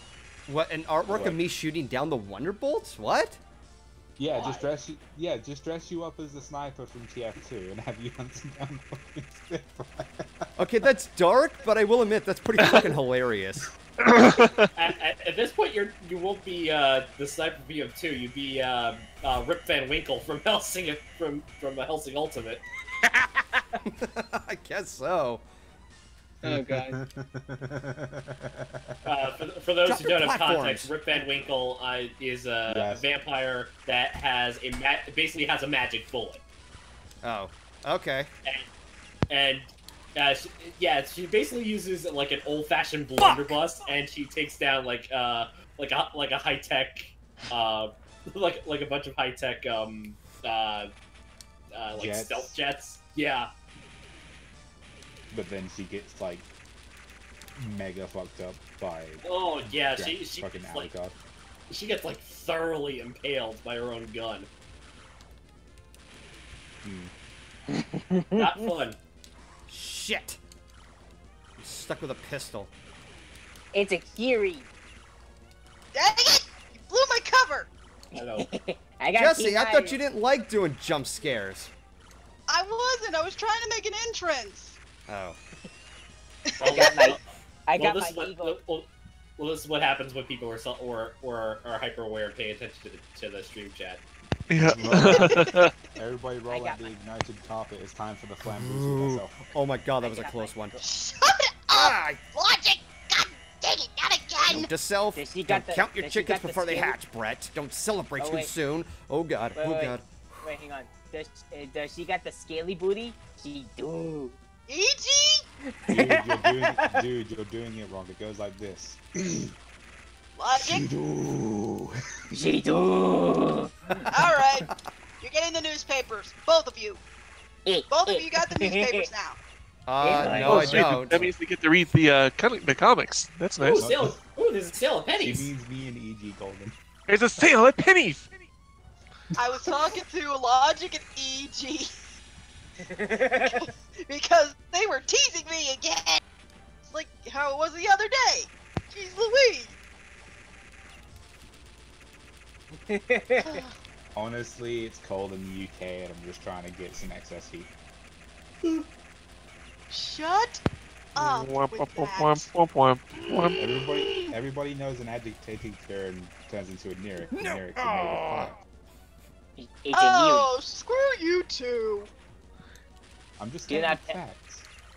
What, an artwork What? of me shooting down the Wonderbolts? What? Yeah, Why? just dress you. Yeah, just dress you up as the sniper from TF2 and have you hunting down fucking Spitfire. Okay, that's dark, but I will admit that's pretty fucking hilarious. at, at, at this point, you're you won't be uh, the sniper BM2. You'd be uh, uh, Rip Van Winkle from Hellsing from from Hellsing Ultimate. I guess so. Oh god. Uh, for, for those Drop who don't have context, Rip Van Winkle uh, is a Yes. vampire that has a ma- basically has a magic bullet, Oh, okay. and uh, she, yeah, she basically uses like an old-fashioned blunderbuss, and she takes down like uh like a like a high tech uh like like a bunch of high tech um uh, uh like Jets. stealth jets. Yeah, but then she gets like mega fucked up by oh yeah, Gra- she she fucking gets, like Alucard. she gets like thoroughly impaled by her own gun. Hmm. Not fun. Shit. I'm stuck with a pistol. It's a Kiri. Dang it! You blew my cover! I know. I got Jesse, I thought you didn't like doing jump scares. I wasn't. I was trying to make an entrance. Oh. I got my, I well, got this is my what, eagle. well, well, this is what happens when people are so- or or are hyper aware and paying attention to the to the stream chat. Yeah. Everybody roll out the ignited carpet. It's time for the flam boost Ooh. with myself. Oh my god, that was a close my- one. Shut up! Ah! Logic! God dang it, not again! Note to self, Does she don't the- count your chickens got the before they hatch, Brett. Don't celebrate Oh, too soon. Oh god, Wait, oh wait, god. Wait, hang on. Does, uh, does she got the scaly booty? She do. EG? Dude, you're doing, dude, you're doing it wrong. It goes like this. Logic? Dude. She do. Alright. You're getting the newspapers. Both of you. Both of you got the newspapers now. Uh, no, oh, I sweet. don't. That means we get to read the uh, comic, the comics. That's Ooh, nice. sale! Ooh, there's a sale of She pennies. means me and EG Golden. There's a sale at Pennies. I was talking to Logic and EG because they were teasing me again. It's like how it was the other day. Jeez Louise. Honestly, it's cold in the UK and I'm just trying to get some excess heat. Shut up. Everybody, everybody knows an adjective Karen turns into a lyric. No. Lyrics are made of fire. It's a Yuri. Oh, screw you two. I'm just Do not pet- facts.